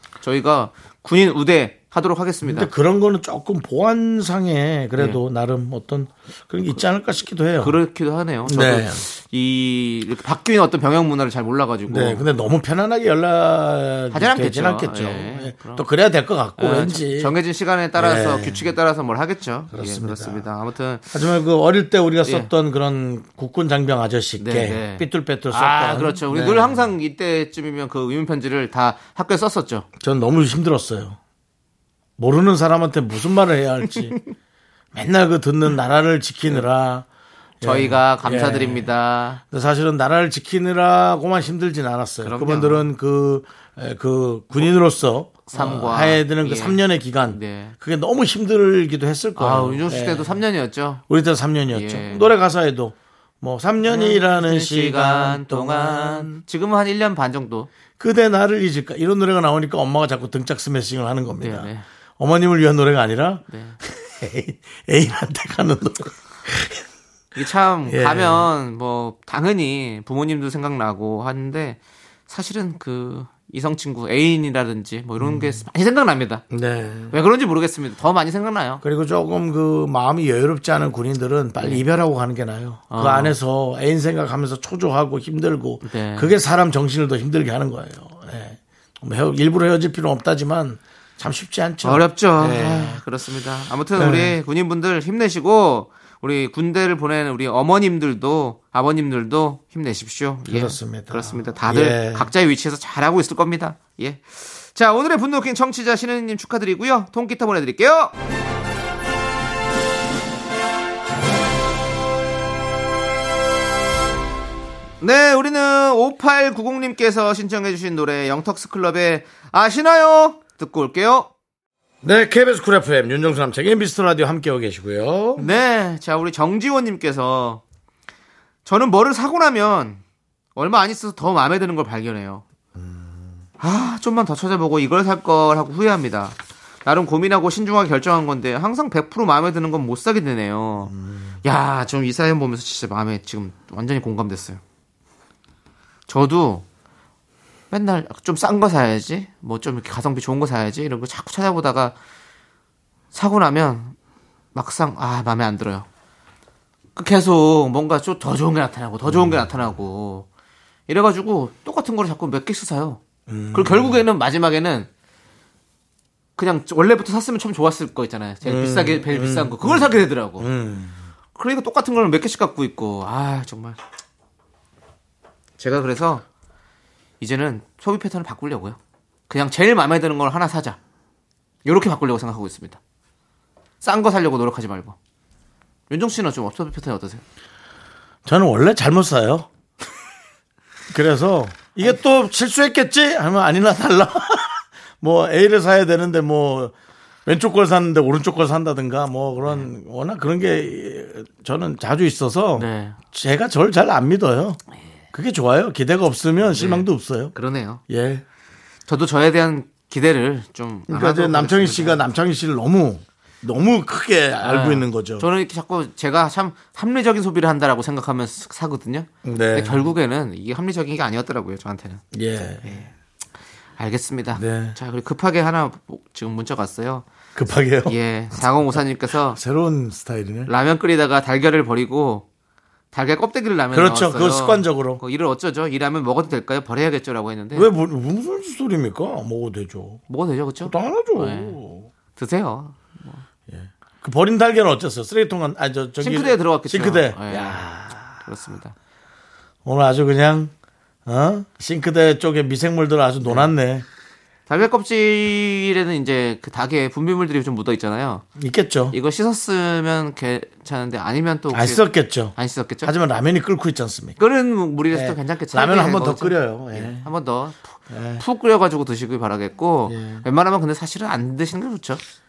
저희가 군인 우대 하도록 하겠습니다. 근데 그런 거는 조금 보안상에 그래도 나름 어떤 그런 게 있지 않을까 싶기도 해요. 네. 그렇기도 하네요. 저도 네. 이 이렇게 바뀐 어떤 병역 문화를 잘 몰라가지고 네, 근데 너무 편안하게 연락이 하진 않겠죠. 되진 않겠죠. 예, 예, 그럼. 또 그래야 될 것 같고 어, 왠지. 정- 정해진 시간에 따라서 예. 규칙에 따라서 뭘 하겠죠. 예, 그렇습니다. 그렇습니다. 아무튼 하지만 그 어릴 때 우리가 썼던 그런 국군 장병 아저씨께 예. 네, 네. 삐뚤빼뚤 썼던. 아 그렇죠. 우리 네. 늘 항상 이때쯤이면 그 의문 편지를 다 학교에 썼었죠. 전 너무 힘들었어요. 모르는 사람한테 무슨 말을 해야 할지. 맨날 그 듣는 나라를 지키느라. 예. 저희가 예. 감사드립니다. 근데 사실은 나라를 지키느라고만 힘들진 않았어요. 그럼요. 그분들은 그, 에, 그 군인으로서 삶과, 어, 하에 드는 그 예. 3년의 기간. 네. 그게 너무 힘들기도 했을 거예요. 아 윤종수 예. 때도 3년이었죠. 우리 때는 3년이었죠. 예. 노래 가사에도 뭐 3년이라는 시간 동안 시간 동안 지금은 한 1년 반 정도. 그대 나를 잊을까 이런 노래가 나오니까 엄마가 자꾸 등짝 스매싱을 하는 겁니다. 네, 네. 어머님을 위한 노래가 아니라 네. 애인, 애인한테 가는 노래. 이게 참 예. 가면 뭐 당연히 부모님도 생각나고 하는데 사실은 그 이성 친구 애인이라든지 뭐 이런 음. 게 많이 생각납니다. 네. 왜 그런지 모르겠습니다. 더 많이 생각나요. 그리고 조금 그 마음이 여유롭지 않은 군인들은 빨리 이별하고 가는 게 나아요. 그 네. 아. 안에서 애인 생각하면서 초조하고 힘들고 네. 그게 사람 정신을 더 힘들게 하는 거예요. 예. 뭐 헤어- 일부러 헤어질 필요는 없다지만 참 쉽지 않죠. 어렵죠. 네. 아, 그렇죠. 그렇습니다. 아무튼 우리 군인분들 힘내시고 우리 군대를 보내는 우리 어머님들도 아버님들도 힘내십시오. 예. 그렇습니다. 그렇습니다. 다들 예. 각자의 위치에서 잘하고 있을 겁니다. 예. 자 오늘의 분노킹 청취자 신은님 축하드리고요. 통기타 보내드릴게요. 네, 우리는 5890님께서 신청해주신 노래 영턱스 클럽의 아시나요? 듣고 올게요. 네, KBS 쿨 FM 윤정수 남창의 미스터 라디오 함께하고 계시고요. 네, 자 우리 정지원님께서 저는 뭐를 사고 나면 얼마 안 있어서 더 마음에 드는 걸 발견해요. 아, 좀만 더 찾아보고 이걸 살 걸 하고 후회합니다. 나름 고민하고 신중하게 결정한 건데 항상 100% 마음에 드는 건 못 사게 되네요. 야, 좀 이 사연 보면서 진짜 마음에 지금 완전히 공감됐어요. 저도 맨날 좀 싼 거 사야지, 뭐 좀 이렇게 가성비 좋은 거 사야지 이런 거 자꾸 찾아보다가 사고 나면 막상 아 마음에 안 들어요. 그 계속 뭔가 좀 더 좋은 게 나타나고 더 좋은 게 나타나고 이래가지고 똑같은 걸 자꾸 몇 개씩 사요. 그리고 결국에는 마지막에는 그냥 원래부터 샀으면 참 좋았을 거 있잖아요. 제일 비싸게 제일 비싼 거 그걸 사게 되더라고. 그러니까 똑같은 걸 몇 개씩 갖고 있고 아 정말 제가 그래서 이제는 소비 패턴을 바꾸려고요. 그냥 제일 마음에 드는 걸 하나 사자. 이렇게 바꾸려고 생각하고 있습니다. 싼 거 사려고 노력하지 말고. 윤종 씨는 좀 업소비 패턴이 어떠세요? 저는 원래 잘못 사요. 그래서 이게 또 실수했겠지? 하면 아니나 달라. 뭐 A를 사야 되는데 뭐 왼쪽 걸 샀는데 오른쪽 걸 산다든가 뭐 그런 워낙 그런 게 저는 자주 있어서 네. 제가 절 잘 안 믿어요. 그게 좋아요. 기대가 없으면 실망도 없어요. 그러네요. 예. 저도 저에 대한 기대를 좀. 안 그러니까 이제 하도록 남창희 하겠습니다. 씨가 남창희 씨를 너무 너무 크게 알고 네. 있는 거죠. 저는 이렇게 자꾸 제가 참 합리적인 소비를 한다라고 생각하면서 사거든요. 네. 근데 결국에는 이게 합리적인 게 아니었더라고요, 저한테는. 네. 예. 알겠습니다. 네. 자, 그리고 급하게 하나 지금 문자 갔어요. 급하게요. 예, 4054님께서 새로운 스타일이네. 라면 끓이다가 달걀을 버리고 달걀 껍데기를 라면 그렇죠. 넣었어요. 그거 습관적으로. 그거 이를 어쩌죠? 이 라면 먹어도 될까요? 버려야겠죠라고 했는데 왜 뭐, 무슨 소리입니까? 먹어도 되죠. 먹어도 되죠, 그렇죠? 뭐, 당연하죠. 네. 드세요. 그 버린 달걀은 어땠어요? 쓰레기통은 아저 저기 싱크대에 들어갔겠죠. 싱크대. 예. 야, 그렇습니다. 오늘 아주 그냥 어? 싱크대 쪽에 미생물들 아주 논았네. 달걀 껍질에는 이제 그 닭의 분비물들이 좀 묻어 있잖아요. 있겠죠. 이거 씻었으면 괜찮은데 아니면 또 안 혹시- 썼겠죠. 안 씻었겠죠? 하지만 라면이 끓고 있지 않습니까? 끓은 물이라서 예. 또 괜찮겠죠. 네, 라면 을 한 번 더 끓여요. 예. 한번 더 푹 끓여가지고 드시길 바라겠고 예. 웬만하면 근데 사실은 안 드시는 게 좋죠.